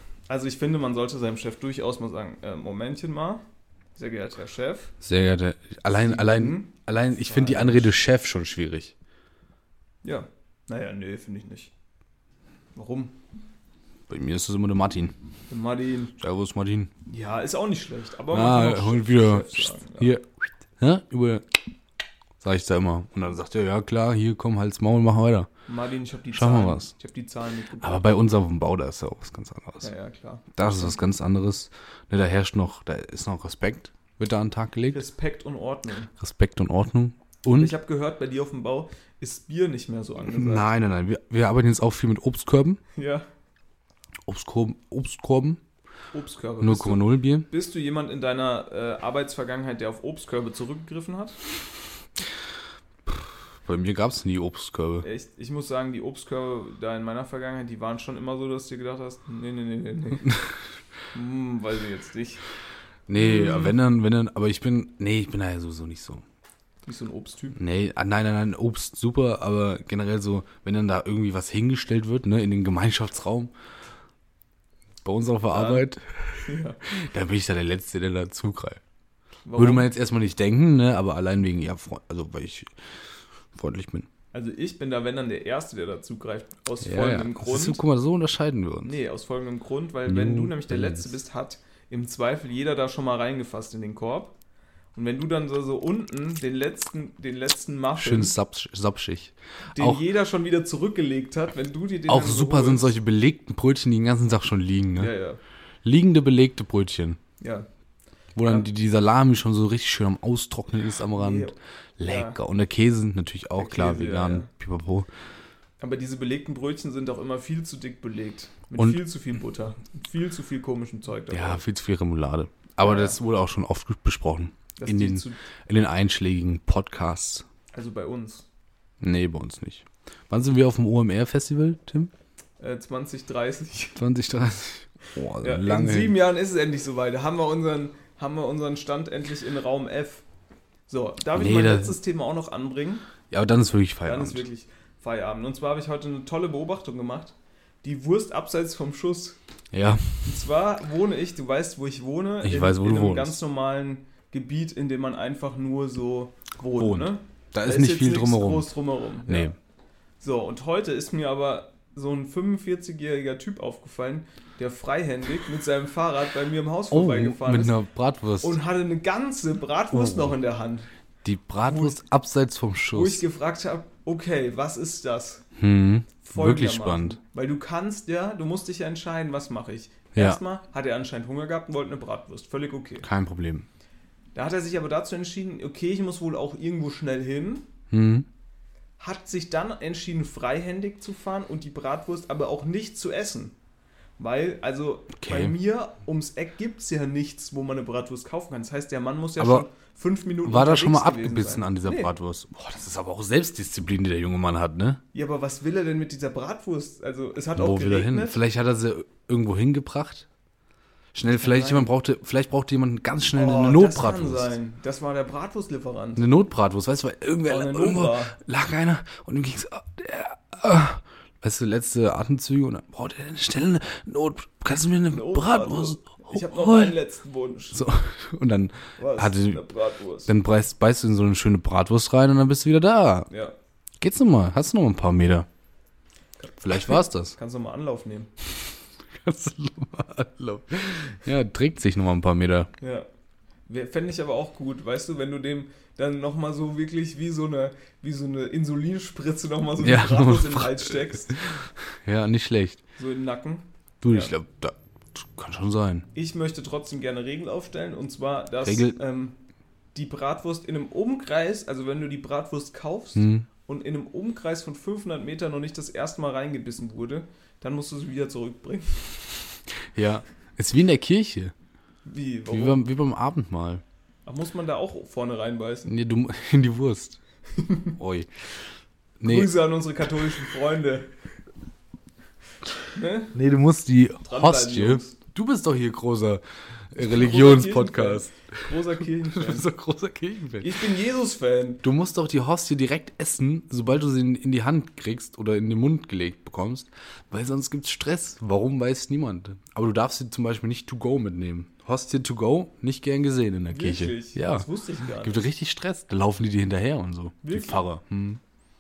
Also ich finde, man sollte seinem Chef durchaus mal sagen, äh, Momentchen mal, sehr geehrter Herr Chef. Sehr geehrte. Allein, Sieben, allein, allein, ich finde die Anrede Chef schon schwierig. Ja, naja, nee, finde ich nicht. Warum? Bei mir ist das immer der Martin. Martin. Servus, Martin. Ja, ist auch nicht schlecht, aber man Ah, kann auch hol wieder. Chef sagen, ja. Hier. Hä? Über. Sag ich da immer. Und dann sagt er, ja klar, hier komm, halt's Maul, mach weiter. Martin, ich habe die Schauen wir Zahlen. was. Ich habe die Zahlen mitgebracht. Aber bei uns auf dem Bau, da ist ja auch was ganz anderes. Ja, ja, klar. Da ist was ganz anderes. Ne, da herrscht noch, da ist noch Respekt, wird da an den Tag gelegt. Respekt und Hm. Ordnung. Respekt und Ordnung. Und? Ich habe gehört, bei dir auf dem Bau ist Bier nicht mehr so angesagt. nein, nein, nein. Wir, wir arbeiten jetzt auch viel mit Obstkörben. Ja, Obstkorben, Obstkorben Obstkörbe. Bist du, 0,0 Bier. bist du jemand in deiner äh, Arbeitsvergangenheit, der auf Obstkörbe zurückgegriffen hat? Bei mir gab es nie Obstkörbe. Ich, ich muss sagen, die Obstkörbe da in meiner Vergangenheit, die waren schon immer so, dass du dir gedacht hast, nee, nee, nee, nee, nee. hm, weiß ich jetzt nicht. Nee, ja, wenn dann, wenn dann, aber ich bin, nee, ich bin da ja sowieso nicht so. Nicht so ein Obsttyp. Nee, ah, nein, nein, nein, Obst super, aber generell so, wenn dann da irgendwie was hingestellt wird, ne, in den Gemeinschaftsraum, bei uns auf der Arbeit, Ja. da bin ich da der Letzte, der da zugreift. Warum? Würde man jetzt erstmal nicht denken, ne, aber allein wegen, ja, Freund, also weil ich freundlich bin. also ich bin da, wenn dann der Erste, der dazugreift. Aus Ja, ja. folgendem Das ist so, Grund. guck mal, so unterscheiden wir uns. Nee, aus folgendem Grund, weil wenn New du nämlich der Letzte Balance. bist, hat im Zweifel jeder da schon mal reingefasst in den Korb. Und wenn du dann so, so unten den letzten, den letzten Muffin, Schön Subsch- sapschig. den auch- jeder schon wieder zurückgelegt hat, wenn du dir den Auch dann so super sind holst- solche belegten Brötchen, die den ganzen Tag schon liegen, ne? Ja, ja, Liegende belegte Brötchen. ja. Wo dann Ja. die, die Salami schon so richtig schön am Austrocknen ist am Rand. Ja. Lecker. Und der Käse natürlich auch, Der klar, Käse, ja, vegan, ja. pipapo. Aber diese belegten Brötchen sind auch immer viel zu dick belegt. Mit Und- viel zu viel Butter. Mit viel zu viel komischem Zeug dabei. Ja, viel zu viel Remoulade. Aber Ja. das wurde auch schon oft besprochen. Dass in die den- zu, In den einschlägigen Podcasts. also bei uns. Nee, bei uns nicht. Wann sind wir auf dem OMR-Festival, Tim? Äh, 2030. 2030. Oh, also Ja, in lange. sieben hin. Jahren ist es endlich soweit. Da haben wir unseren, haben wir unseren Stand endlich in Raum F. So, darf Nee, ich mein da- letztes Thema auch noch anbringen? Ja, aber dann ist wirklich Dann Feierabend. ist wirklich Feierabend. Und zwar habe ich heute eine tolle Beobachtung gemacht. Die Wurst abseits vom Schuss. ja, Und zwar wohne ich, du weißt, wo ich wohne. Ich weiß, wo in du einem wohnst. ganz normalen Gebiet, in dem man einfach nur so wohnt. Wohnt. Ne? da Da ist nicht jetzt viel nichts drumherum. Groß drumherum. Nee. Ja. So, und heute ist mir aber so ein 45-jähriger Typ aufgefallen, der freihändig mit seinem Fahrrad bei mir im Haus Oh, mit vorbeigefahren ist einer Bratwurst. und hatte eine ganze Bratwurst Oh. noch in der Hand, Die Bratwurst abseits vom wo ich Schuss. gefragt habe, okay, was ist das? Hm, wirklich Folgendermaßen. spannend. Weil du kannst ja, du musst dich ja entscheiden, was mache ich. Ja. Erstmal hat er anscheinend Hunger gehabt und wollte eine Bratwurst. Völlig okay. Kein Problem. Da hat er sich aber dazu entschieden, okay, ich muss wohl auch irgendwo schnell hin. Hm. hat sich dann entschieden, freihändig zu fahren und die Bratwurst aber auch nicht zu essen. Weil, also Okay. bei mir ums Eck gibt es ja nichts, wo man eine Bratwurst kaufen kann. Das heißt, der Mann muss ja Aber schon fünf Minuten. War da schon mal unterwegs gewesen sein. abgebissen an dieser Nee. Bratwurst? Boah, das ist aber auch Selbstdisziplin, die der junge Mann hat, ne? Ja, aber was will er denn mit dieser Bratwurst? Also, es hat auch Wo will er hin? geregnet. Vielleicht hat er sie irgendwo hingebracht. Schnell, vielleicht jemand brauchte, vielleicht brauchte jemand ganz schnell eine Oh, das kann Notbratwurst. sein. Das war der Bratwurstlieferant. Eine Notbratwurst, weißt du, weil irgendwer Oh, eine irgendwo Notbrat. lag einer und ihm ging's. ah, der, ah, weißt du, letzte Atemzüge und dann braucht er schnell eine Not. Kannst du mir eine Oh, Bratwurst Ich habe noch einen holen? letzten Wunsch. So, und dann Was? eine hatte, Bratwurst. dann beißt, beißt du in so eine schöne Bratwurst rein und dann bist du wieder da. Ja, Geht's nochmal? Hast du noch ein paar Meter? Vielleicht war's das. kannst du mal Anlauf nehmen. Kannst du noch mal anlaufen. ja, trägt sich nochmal ein paar Meter. Ja. Fände ich aber auch gut, weißt du, wenn du dem dann nochmal so wirklich wie so eine, wie so eine Insulinspritze nochmal so Ja, eine Bratwurst in den Fra- Hals steckst, Ja, nicht schlecht. so in den Nacken. Du, Ja. ich glaube, da kann schon sein. Ich möchte trotzdem gerne Regeln aufstellen und zwar, dass Regel? ähm, die Bratwurst in einem Umkreis, also wenn du die Bratwurst kaufst Hm. und in einem Umkreis von 500 Metern noch nicht das erste Mal reingebissen wurde, dann musst du sie wieder zurückbringen. Ja. Ist wie in der Kirche. Wie? Wie Warum? beim, wie beim Abendmahl. Ach, Muss man da auch vorne reinbeißen? Nee, du, in die Wurst. Oi. Nee, Grüße an unsere katholischen Freunde. ne? nee, du musst die Dranbleiben, Hostie. Jungs. Du bist doch hier großer Religionspodcast. Großer Du bist Kirchenfan. doch großer Kirchenfan. Ich bin Jesus-Fan. Du musst doch die Hostie direkt essen, sobald du sie in, in die Hand kriegst oder in den Mund gelegt bekommst, weil sonst gibt's Stress. Warum weiß niemand? Aber du darfst sie zum Beispiel nicht to go mitnehmen. Hostie to go, nicht gern gesehen in der Kirche. Wirklich? Ja. Das wusste ich gar Gibt nicht. richtig Stress. Da laufen die dir hinterher und so. Wirklich? Die Pfarrer. Hm.